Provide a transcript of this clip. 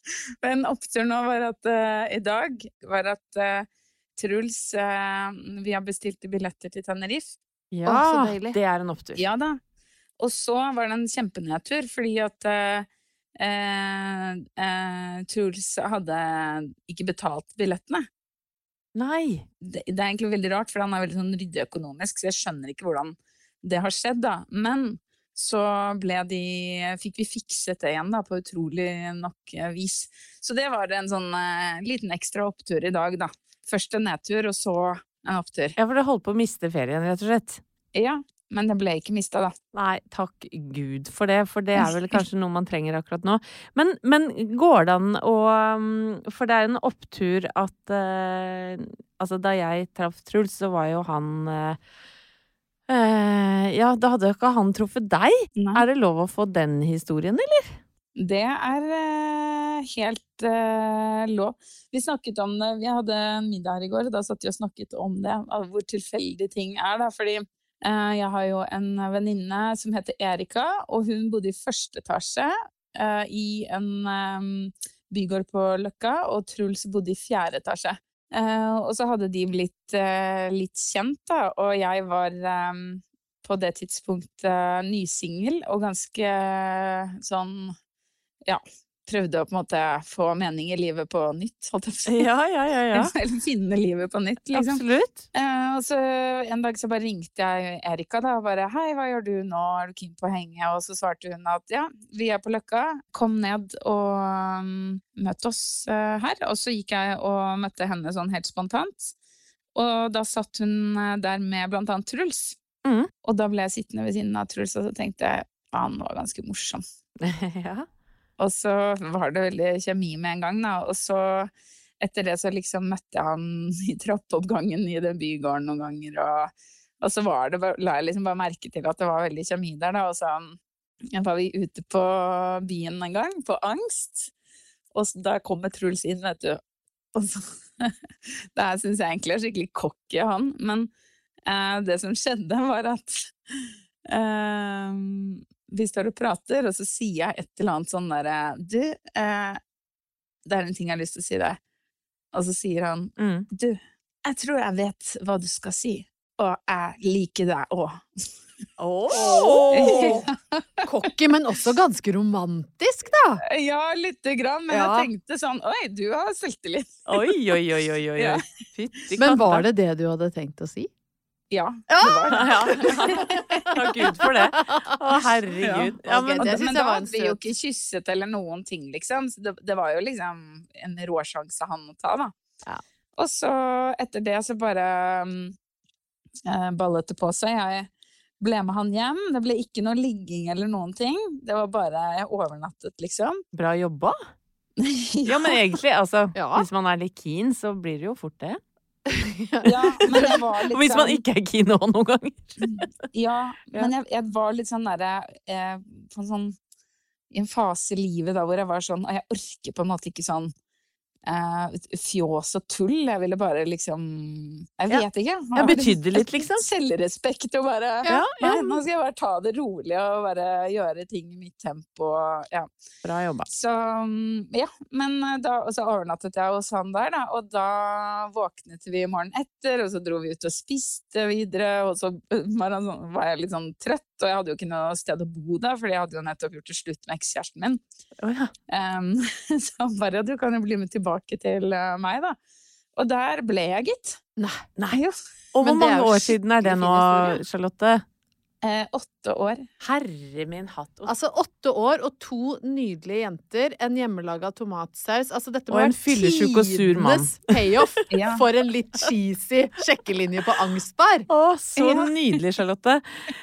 En opptur nå var at eh, i dag var at eh, Truls eh, Vi har bestilt billetter til Tenerife. Ja, så deilig. det er en opptur. Ja da. Og så var det en kjempenedtur, fordi at eh, eh, eh, Truls hadde ikke betalt billettene. Nei. Det, det er egentlig veldig rart, for han er veldig sånn ryddig økonomisk, så jeg skjønner ikke hvordan det har skjedd, da. Men så ble de Fikk vi fikset det igjen, da, på utrolig nok eh, vis. Så det var en sånn eh, liten ekstra opptur i dag, da. Først en nedtur, og så en opptur. Ja, for du holdt på å miste ferien, rett og slett. Ja, men det ble ikke mista, da. Nei, takk Gud for det, for det er vel kanskje noe man trenger akkurat nå. Men, men går det an å um, For det er en opptur at eh, Altså, da jeg traff Truls, så var jo han eh, eh, Ja, da hadde jo ikke han truffet deg. Er det lov å få den historien, eller? Det er eh, helt eh, lov. Vi snakket om det, vi hadde en middag her i går, og da satt vi og snakket om det, av hvor tilfeldige ting er. Da, fordi eh, jeg har jo en venninne som heter Erika, og hun bodde i første etasje eh, i en eh, bygård på Løkka, og Truls bodde i fjerde etasje. Eh, og så hadde de blitt eh, litt kjent, da, og jeg var eh, på det tidspunktet eh, nysingel og ganske sånn ja, prøvde å på en måte få mening i livet på nytt, holdt jeg på å si. Ja, ja, ja. Eller finne livet på nytt, liksom. Absolutt. Eh, og så en dag så bare ringte jeg Erika da, og bare 'Hei, hva gjør du nå? Er du keen på å henge?' Og så svarte hun at 'Ja, vi er på Løkka. Kom ned og mm, møt oss eh, her.' Og så gikk jeg og møtte henne sånn helt spontant. Og da satt hun eh, der med blant annet Truls. Mhm. Og da ble jeg sittende ved siden av Truls, og så tenkte jeg han var ganske morsom. ja. Og så var det veldig kjemi med en gang, da. Og så etter det så liksom møtte jeg han i trappeoppgangen i den bygården noen ganger. Og, og så var det, bare- la jeg liksom bare merke til at det var veldig kjemi der, da. Og så um, var vi ute på byen en gang, på Angst. Og så, da kommer Truls inn, vet du. Og så Det her syns jeg egentlig er skikkelig cocky av han, men eh, det som skjedde, var at eh, vi står og prater, og så sier jeg et eller annet sånn derre Du, eh, det er en ting jeg har lyst til å si deg. Og så sier han Mm. Du, jeg tror jeg vet hva du skal si, og jeg liker deg òg. Cocky, men også ganske romantisk, da. Ja, lite grann, men Ja. jeg tenkte sånn Oi, du har selvtillit. Oi, oi, oi, oi, oi. Ja. oi. Fytti Men var det det du hadde tenkt å si? Ja. Ja. Takk Gud for det. Å, herregud. Ja, Ok, men det- Men, synes men jeg da var en hadde vi jo søt- ikke kysset eller noen ting, liksom. Så det, det var jo liksom en råsjanse han å ta, da. Ja. Og så etter det så bare mm, eh, ballet det på seg. Jeg ble med han hjem. Det ble ikke noe ligging eller noen ting. Det var bare Jeg overnattet, liksom. bra jobba. ja, Ja, men egentlig, altså. Ja. Hvis man er litt keen, så blir det jo fort det. ja, men det var Og liksom hvis man ikke er keen òg noen ganger. Ja, Ja. men jeg, jeg var litt sånn derre eh, på en sånn, I en fase i livet da hvor jeg var sånn Og jeg orker på en måte ikke sånn eh, fjås og tull. Jeg ville bare liksom Jeg Ja. vet ikke. Ja, ha litt- betydde litt, liksom. Selvrespekt og bare Ja, Nei, nå skal jeg bare ta det rolig og bare gjøre ting i mitt tempo. og- Ja. Bra jobba. Så mm, ja, men eh, da, og så overnattet jeg hos han der, da, og da våknet vi morgenen etter, og så dro vi ut og spiste videre, og så eh, var, han sånn, var jeg litt sånn trøtt, og jeg hadde jo ikke noe sted å bo da, fordi jeg hadde jo nettopp gjort det slutt med ekskjæresten min. Å ja. Em, så han bare, du kan jo bli med tilbake til eh, meg da. Og der ble jeg gitt. Nei. Nei, jo. Og hvor Men det er mange jo år siden er det skikkelig nå, fin Charlotte? Eh, åtte år. Herre min hatt. Og, Altså åtte år og to nydelige jenter, en hjemmelaga tomatsaus Altså dette må Og en være fyllesyk og sur mann. tidenes payoff Ja. for en litt cheesy sjekkelinje på angstbar. å, så Ja. nydelig, Charlotte.